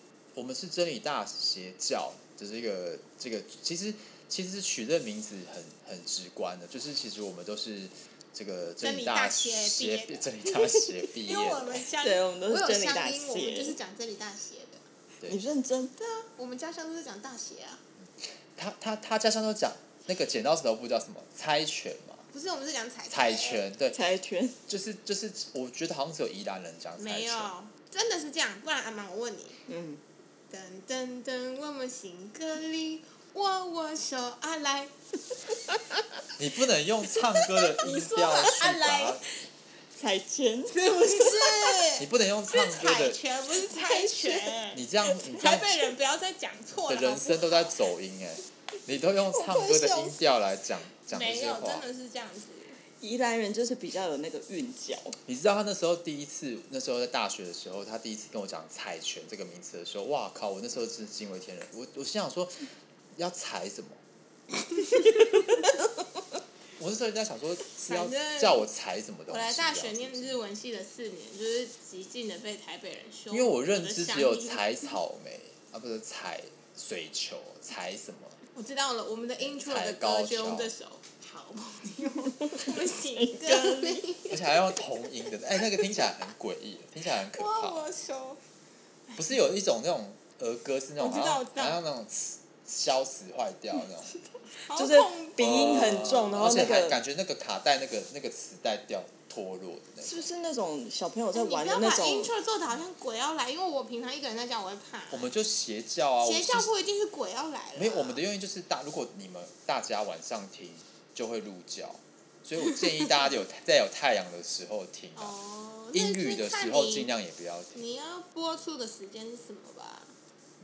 我们是真理大邪教，就是一个这个其实其实取这个名字很很直观的，就是其实我们都是这个真理大真理大邪毕业的真理大邪毕业 因为我的，们乡，对我们都是有真理乡大音，我们邪就是讲真理大邪的。对你认真？对啊，我们家乡都是讲大邪啊，他他他家乡都讲那个剪刀石头布叫什么猜拳嘛，不是我们是讲彩猜，拳对，猜拳？就是就是我觉得好像只有宜兰人讲猜没拳，有，真的是这样。不然阿妈，我问你，嗯，噔噔噔，我们行歌里握握手，阿来，你不能用唱歌的音调去把阿来它，猜 拳？是不你是？不能用唱是歌 彩的，拳，不是猜拳。你这样你这 台样北人不要再讲错的了，人生都在走音哎，你都用唱歌的音调来讲讲这没些有，真话。的是这样子。宜兰人就是比较有那个韵脚。你知道他那时候第一次，那时候在大学的时候，他第一次跟我讲“彩拳”这个名词的时候，哇靠！我那时候真是惊为天人。我我心想说，要踩什么？ 我那时候在想说是要反正叫我踩什么东我西啊？来大学念日文系的四年，就是极尽的被台北人羞辱。因为我认知只有的乡音采草莓啊，不是采水球，踩什么？我知道了，我们的 intro 踩的高歌就用跷这首。好朋友， 我行歌里而且还要同音的，哎、那个听起来很诡异，听起来很可握怕。我手。不是有一种那种儿歌是那种，我知道好我像知道好像那种嘶消死坏掉那 种，好就是恐鼻音很重，然后而且那还个感觉那个卡带那个那个磁带掉脱落的那是种。不是那种小朋友在哎你不玩要的把那种？ intro 做的好像鬼要来，因为我平常一个人在家我会怕。我们就邪教啊，我邪们教就是不一定是鬼要来了。没有，我们的用意就是大，如果你们大家晚上听就会入教，所以我建议大家有在有太阳的时候听啊，哦，那阴雨的就是看时候你尽量也不要听。你要播出的时间是什么吧？